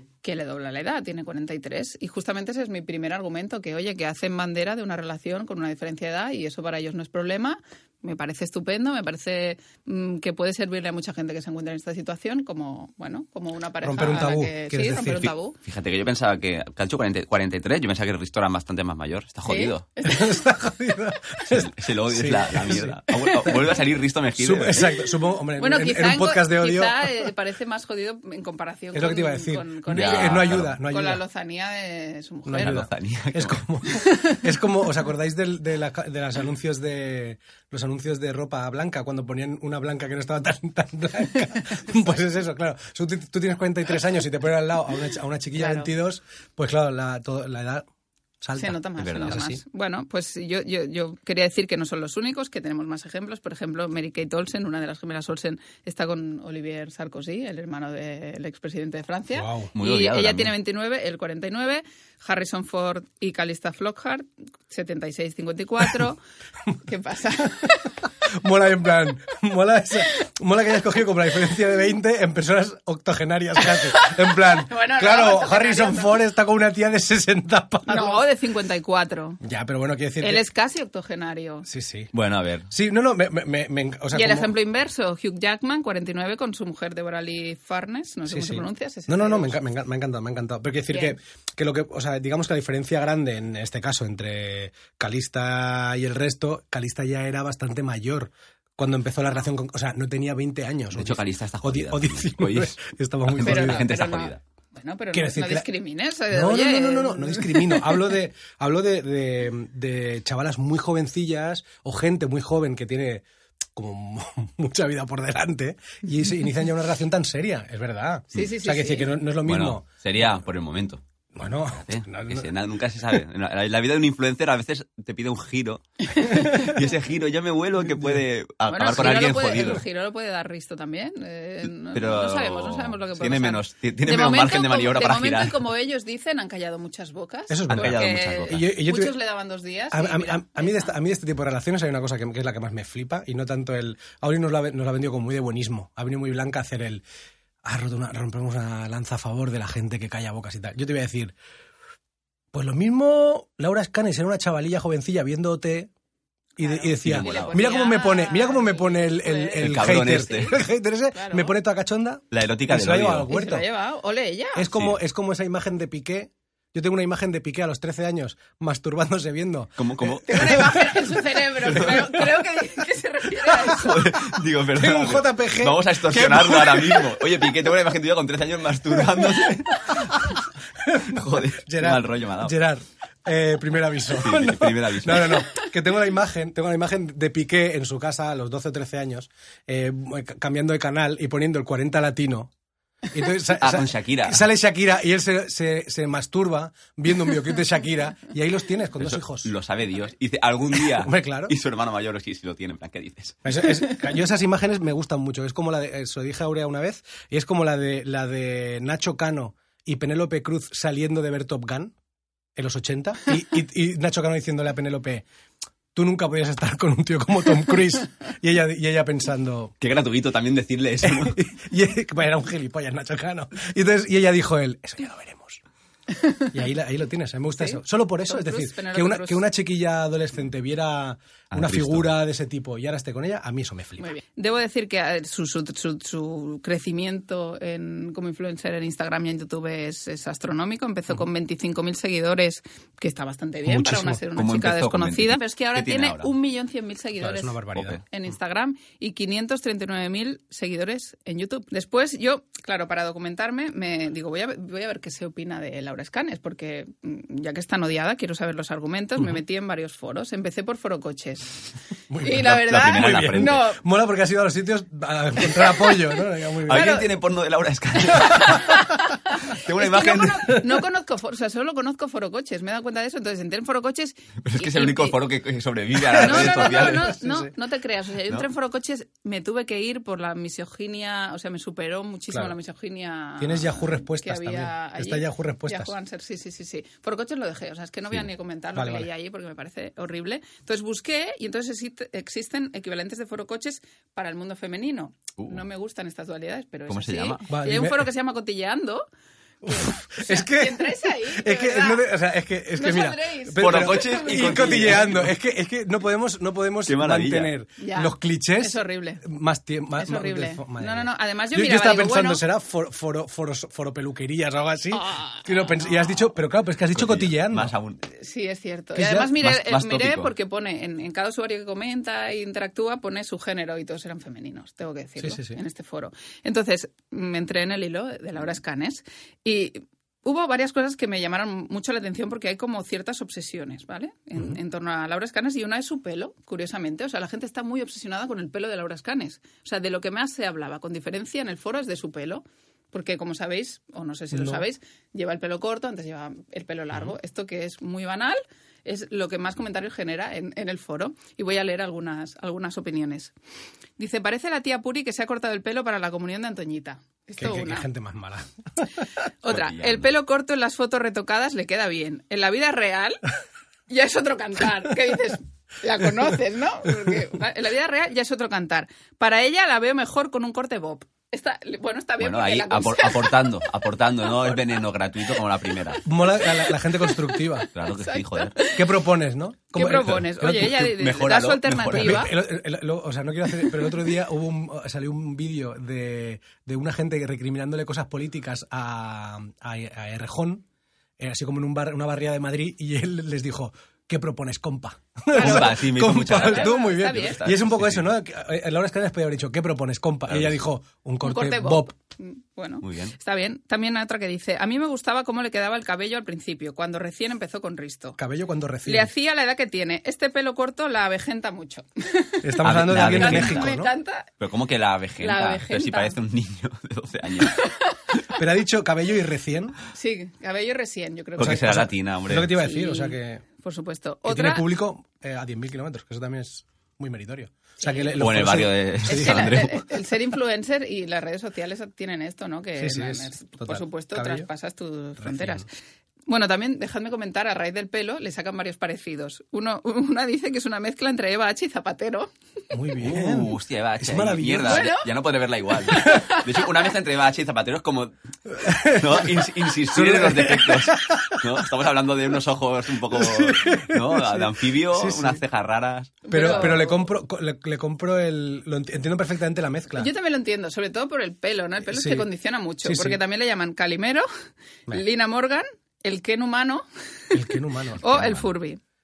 que le dobla la edad, tiene 43. Y justamente ese es mi primer argumento, que oye, que hacen bandera de una relación con una diferencia de edad y eso para ellos no es problema. Me parece estupendo, me parece mm, que puede servirle a mucha gente que se encuentra en esta situación como, bueno, como una pareja. Romper un a la tabú, que- quieres sí, romper decir. un tabú. Fí- Fíjate que yo pensaba que... Calcho 40 43, yo pensaba que el Risto era bastante más mayor. Está jodido. Está jodido. Se Es el odio, Sí, es la, la sí. mierda. Ah, bueno, Vuelve a salir Risto Mejide. Sup- exacto, supongo, hombre, Bueno, en, en quizá, un podcast de enco- odio quizá, eh, parece más jodido en comparación es lo que te iba a con- decir. con- con Eh, Ya, ella, no claro. ayuda, no con la ayuda. lozanía de su mujer. No ayuda. La lozanía, qué Es como, es como, ¿os acordáis del- de, la ca- de los anuncios de los anuncios de ropa blanca cuando ponían una blanca que no estaba tan, tan blanca? Pues es eso, claro. Si tú, tú tienes 43 años y te ponen al lado a una, ch- a una chiquilla de Claro. 22, pues claro, la, todo- la edad salta. Se nota más, es se verdad. nota Es más. así. Bueno, pues yo, yo, yo quería decir que no son los únicos, que tenemos más ejemplos. Por ejemplo, Mary Kate Olsen, una de las gemelas Olsen, está con Olivier Sarkozy, el hermano del expresidente de Francia. Guau, muy y ella odiado también. tiene 29, él 49. Harrison Ford y Calista Flockhart, 76-54. ¿Qué pasa? Mola en plan, mola, esa- mola que hayas cogido como la diferencia de 20 en personas octogenarias casi. En plan, Bueno, no, claro, octogenarias Harrison no. Ford está con una tía de 60 palos. No, de 54. Ya, pero bueno, quiero decir Él que- es casi octogenario. Sí, sí. Bueno, a ver. Sí, no, no, me... me- me- me- o sea, y el como- ejemplo inverso, Hugh Jackman, 49, con su mujer Deborah Lee Farnes, no Sí, sé cómo sí. se pronuncia. No, no, no, me, 62. enca- me enca- me ha encantado, me ha encantado. Pero quiero decir Bien. que, que lo que, o sea, digamos que la diferencia grande en este caso entre Calista y el resto, Calista ya era bastante mayor cuando empezó la relación con, o sea, no tenía 20 años. De o hecho, dieci- Calista está o di- jodida. O 19, Oye, estaba muy Pero jodida. la gente está no- jodida. Bueno, pero Quiero no, decir no que la- discrimines. eh, No, oye, no, no, no, no, no discrimino. Hablo de, hablo de, de- de chavalas muy jovencillas o gente muy joven que tiene como mu- mucha vida por delante y se inician ya una relación tan seria, es verdad. Sí, sí, O sea, sí, que, sí. decir que no, no es lo mismo. Bueno, sería por el momento. Bueno, ¿eh? no, Que no- se- na- nunca se sabe. En La, en la vida de un influencer a veces te pide un giro. y ese giro yo me vuelo que puede a- acabar Bueno, el con giro alguien lo puede, jodido. El giro lo puede dar Risto también. eh, no, Pero no sabemos, no sabemos lo que puede tiene pasar. menos- ti- tiene De menos momento, margen de como- maniobra para momento, girar. y como ellos dicen, han callado muchas bocas. Eso es Han verdad. callado porque muchas Y bocas. yo- y yo te- muchos le daban dos días. A, y a- Ah, mira, a- a mí ahí de, está. esta- a mí de este tipo de relaciones hay una cosa que, que es la que más me flipa y no tanto el... Auri nos la, ve- nos la ha vendido como muy de buenismo. Ha venido muy blanca a hacer el... Ah, roto una- rompemos una lanza a favor de la gente que calla bocas y tal. Yo te voy a decir... Pues lo mismo Laura Scanes era una chavalilla jovencilla viendo OT y, de- y decía, Y le ponía- mira cómo me pone, mira cómo me pone el, el, El el cabrón hater, este. el hater ese, Claro. me pone toda cachonda. La erótica Y del se la lleva odio. al Y se lo huerto. ha llevado. Ole, ella. Es como, Sí. es como esa imagen de Piqué. Yo tengo una imagen de Piqué a los 13 años, masturbándose viendo. Como, como... Tengo una imagen en su cerebro. Creo, creo que, que se refiere a eso. Joder, Digo, perdón. Tengo un JPG. Vamos a extorsionarlo ahora mismo. Oye, Piqué, tengo una imagen tuya con 13 años masturbándose. Joder, qué Gerard, mal rollo me ha dado. Gerard, eh, primer aviso. Sí, sí, primer aviso. No, no, no. Que tengo la imagen, tengo la imagen de Piqué en su casa a los 12 o 13 años, eh, ca- cambiando de canal y poniendo el 40 latino. Y entonces sa- Ah, sa- con Shakira. Sale Shakira y él se, se- se masturba viendo un videoclip de Shakira y ahí los tienes con Eso dos hijos. Lo sabe Dios. Y dice, algún día. Hombre, claro. Y su hermano mayor, sí, sí lo tiene, en plan, ¿qué dices? Es- es- yo esas imágenes me gustan mucho. Es como la de, eh, se lo dije a Aurea una vez, y es como la de, la de Nacho Cano y Penélope Cruz saliendo de ver Top Gun en los 80 y, y- y Nacho Cano diciéndole a Penélope, tú nunca podías estar con un tío como Tom Cruise. Y ella, y ella pensando... Qué gratuito también decirle eso, ¿no? Y, bueno, era un gilipollas Nacho Cano. Y, entonces, y ella dijo él, eso ya lo veremos. Y ahí, la- ahí lo tienes, a mí me gusta Sí. eso. Solo por eso, Tom es decir, Cruise, Penélope que una, Cruz. que una chiquilla adolescente viera una Cristo. figura de ese tipo y ahora esté con ella, a mí eso me flipa. Muy bien. Debo decir que eh, su, su- su- su crecimiento en- como influencer en Instagram y en YouTube es, es astronómico. Empezó con 25.000 seguidores, que está bastante bien Muchísimo. para una, ser una ¿Cómo chica empezó con desconocida. 25? Pero es que ahora ¿Qué tiene tiene ahora? 1.100.000 Claro, seguidores es una barbaridad. Mm. en Instagram y 539.000 seguidores en YouTube. Después yo, claro, para documentarme, me digo, voy a, voy a ver qué se opina de Laura Escanes, porque mm, ya que es tan odiada, quiero saber los argumentos. Me metí en varios foros. Empecé por Foro Coches. Muy y bien. la La- la verdad, primera en la frente. no, Mola porque has ido a los sitios a encontrar apoyo, ¿no? Venga, muy bien. ¿Alguien Claro. tiene porno de Laura Escala? tengo una Es que imagen. No conozco, no conozco for- o sea, solo conozco forocoches, me he dado cuenta de eso. Entonces entré en forocoches. Pero es que es y- el y- único y- foro eh, que- que sobrevive a No, las redes no, no, no, sociales. Pues no, no, Sí, sí. no te creas. O sea, yo entré en forocoches, me tuve que ir por la misoginia, o sea, me superó muchísimo Claro. la misoginia. Tienes Yahoo que Respuestas había también. allí. Está Yahoo Respuestas. Yahoo Answers, sí, sí, sí, sí. Forocoches lo dejé, o sea, es que no voy a Sí. ni comentar lo Vale, que vale. leí ahí porque me parece horrible. Entonces busqué y entonces exi- existen equivalentes de forocoches para el mundo femenino. Uh. No me gustan estas dualidades, pero es ¿Cómo se así. llama? Va, Y hay un dime. foro que se llama Cotilleando. Es que. entráis ahí, de Es que, verdad. no te- o sea, es que, es No que mira. saldréis. pero- Por coches y y cotilleando. Es que, es que no podemos, no podemos Qué maravilla. mantener Ya. los clichés. Es horrible. Más tiempo. Es horrible. No, no, no. Además, yo yo miraba, estaba digo, pensando, bueno- será for- foro, foros- foropeluquerías o algo así. Ah. Y lo pens- y has dicho, pero claro, pero es que has dicho cotilleando. Más aún. Sí, es cierto. Que Y ya- además miré, Más- más miré tópico. porque pone, en, en cada usuario que comenta e interactúa, pone su género y todos eran femeninos, tengo que decirlo, Sí, sí, sí. en este foro. Entonces, me entré en el hilo de Laura Escanes y hubo varias cosas que me llamaron mucho la atención porque hay como ciertas obsesiones, ¿vale? En, en torno a Laura Escanes y una es su pelo, curiosamente. O sea, la gente está muy obsesionada con el pelo de Laura Escanes. O sea, de lo que más se hablaba, con diferencia en el foro, es de su pelo. Porque, como sabéis, o no sé si lo No. sabéis, lleva el pelo corto, antes lleva el pelo largo. Esto que es muy banal es lo que más comentarios genera en, en el foro. Y voy a leer algunas, algunas opiniones. Dice, parece la tía Puri que se ha cortado el pelo para la comunión de Antoñita. Que- Esto que- que una. gente más mala. Otra, Cotillando. el pelo corto en las fotos retocadas le queda bien. En la vida real ya es otro cantar. ¿Qué dices? La conoces, ¿no? Porque, va, en la vida real ya es otro cantar. Para ella la veo mejor con un corte bob. Está, bueno, está bien. Bueno, porque ahí la apor- aconseja. aportando, aportando, no es veneno gratuito como la primera. Mola la, la- la gente constructiva. Claro que sí, Exacto. joder. ¿Qué propones, no? eh, ¿Qué Como- propones? creo Oye, que- ella de- de- da mejóralo, su alternativa. El- el- el- lo- o sea, no quiero hacer, pero el otro día hubo un- salió un vídeo de, de una gente recriminándole cosas políticas a, a, a Errejón, eh, así como en un bar- una barriada de Madrid, y él les dijo, ¿qué propones, compa? Compa, sí, me hizo mucha gracia. tú, muy Está bien. bien. Y es un poco Sí, eso, sí. ¿no? Que, eh, Laura Escanes podía haber dicho, ¿qué propones, compa? Claro y ella que sí. dijo, un Un corte, corte bob. bob. Mm, Bueno, Muy bien. está bien. También hay otra que dice, a mí me gustaba cómo le quedaba el cabello al principio, cuando recién empezó con Risto. Cabello cuando Le recibe. hacía la edad que tiene. Este pelo corto la avejenta mucho. Estamos hablando de La alguien de avejenta. México, me ¿no? encanta. Pero ¿cómo que la vejenta? La Pero si avejenta. parece un niño de 12 años. Pero ha dicho cabello y recién. Sí, cabello recién, yo creo que Porque sí. será latina, hombre. Es lo que te iba a Sí, decir, o sea que... Por supuesto. que Otra. tiene público eh, a 10.000 kilómetros, que eso también es muy meritorio. O, sea, que le- los O en el foros- barrio de Es que San la- Andreu. el, el ser influencer y las redes sociales tienen esto, ¿no? Que Sí, sí, na- es es- por total. supuesto Cabello, traspasas tus fronteras. Bueno, también dejadme comentar, a raíz del pelo le sacan varios parecidos. Uno, una dice que es una mezcla entre Eva H y Zapatero. Muy bien. Uh, hostia, Eva H. Es maravilloso. Mierda, Bueno. ya, ya no podré verla igual. De hecho, una mezcla entre Eva H y Zapatero es como ¿no? Ins- insistir en los defectos. ¿no? Estamos hablando de unos ojos un poco ¿no? de anfibio, Sí, sí. unas cejas raras. pero, pero le compro, co- le, le compro el. lo ent- entiendo perfectamente la mezcla. Yo también lo entiendo, sobre todo por el pelo, ¿no? El pelo Sí. se condiciona mucho, Sí, sí. porque también le llaman Calimero, Lina Morgan, el Ken humano El Ken humano. o el Furby.